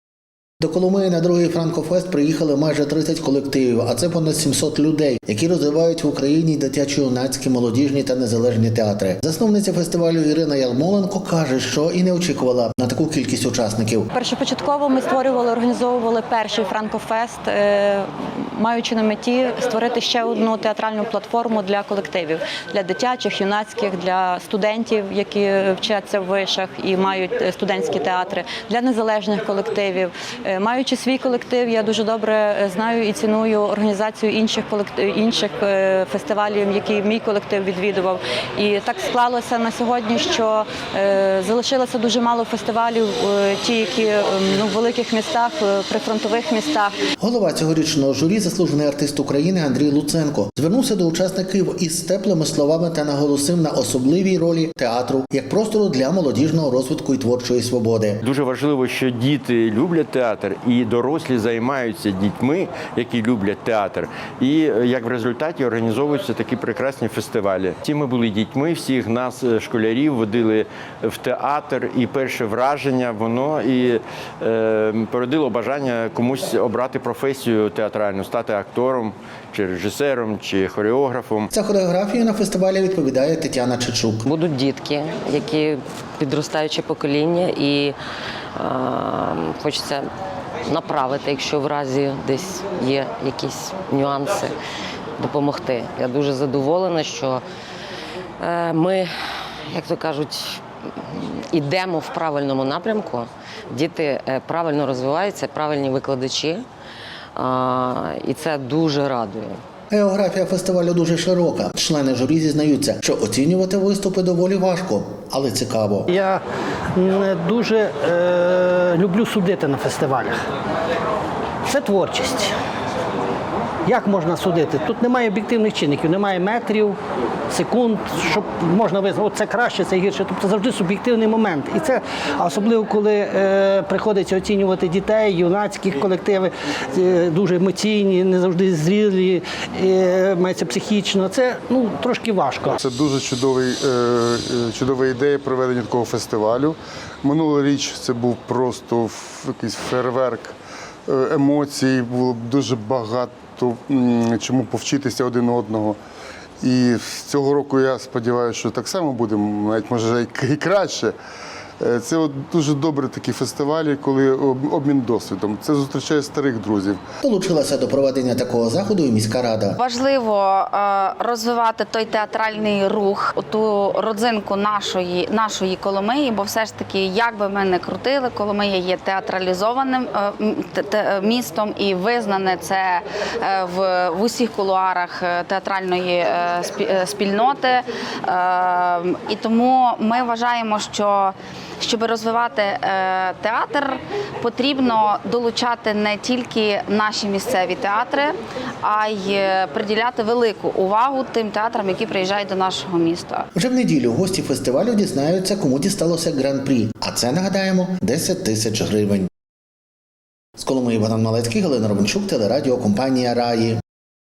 До Коломиї на другий Франкофест приїхали майже 30 колективів, а це понад 700 людей, які розвивають в Україні дитячо-юнацькі, молодіжні та незалежні театри. Засновниця фестивалю Ірина Ярмоленко каже, що і не очікувала на таку кількість учасників. Першопочатково ми створювали, організовували перший Франкофест, е, маючи на меті створити ще одну театральну платформу для колективів, для дитячих, юнацьких, для студентів, які вчаться в вишах і мають е, студентські театри, для незалежних колективів. Е, Маючи свій колектив, я дуже добре е, знаю і ціную організацію інших колектив, інших фестивалів, які мій колектив відвідував. І так склалося на сьогодні, що залишилося дуже мало фестивалів, ті, які е, ну, в великих містах, прифронтових містах. Голова цьогорічного журі, заслужений артист України Андрій Луценко, звернувся до учасників із теплими словами та наголосив на особливій ролі театру як простору для молодіжного розвитку і творчої свободи. Дуже важливо, що діти люблять театр і дорослі займаються дітьми, які люблять театр. І е, як в результаті організовуються такі прекрасні фестивалі. Всі ми були дітьми, всіх нас, е, школярів, водили в театр, і перше враження воно і е, породило бажання комусь обрати професію театральну, стати актором, чи режисером, чи хореографом. За хореографію на фестивалі відповідає Тетяна Чечук. Будуть дітки, які підростаюче покоління, і е, хочеться направити, якщо в разі десь є якісь нюанси, допомогти. Я дуже задоволена, що е, ми, як то кажуть, ідемо в правильному напрямку. Діти е, правильно розвиваються, правильні викладачі, і це дуже радує. Географія фестивалю дуже широка. Члени журі зізнаються, що оцінювати виступи доволі важко, але цікаво. Я не дуже е, люблю судити на фестивалях. Це творчість. Як можна судити? Тут немає об'єктивних чинників, немає метрів, секунд, щоб можна визнати, це краще, це гірше. Тобто завжди суб'єктивний момент. І це особливо, коли е, приходиться оцінювати дітей, юнацькі колективи, е, дуже емоційні, не завжди зрілі, е, мається психічно. Це ну, трошки важко. Це дуже чудовий, е, е, чудова ідея проведення такого фестивалю. Минулий річ це був просто якийсь фейерверк е, емоцій, було дуже багато м, чому повчитися один одного. І цього року я сподіваюся, що так само буде, навіть може і краще. Е, Це от дуже добрі такі фестивалі, коли об- обмін досвідом. Це зустрічає старих друзів. Долучилася до проведення такого заходу і міська рада. Важливо е, розвивати той театральний рух, ту родзинку нашої нашої Коломиї, бо все ж таки, як би ми не крутили, Коломия є театралізованим е, містом і визнане це в, в усіх кулуарах театральної спі- спільноти. І тому ми вважаємо, що щоб розвивати е, театр, потрібно долучати не тільки наші місцеві театри, а й е, приділяти велику увагу тим театрам, які приїжджають до нашого міста. Вже в неділю гості фестивалю дізнаються, кому дісталося гран-прі. А це нагадаємо 10 тисяч гривень. З Коломиї Богдан Малецький, Галина Романчук, телерадіо компанія Раї.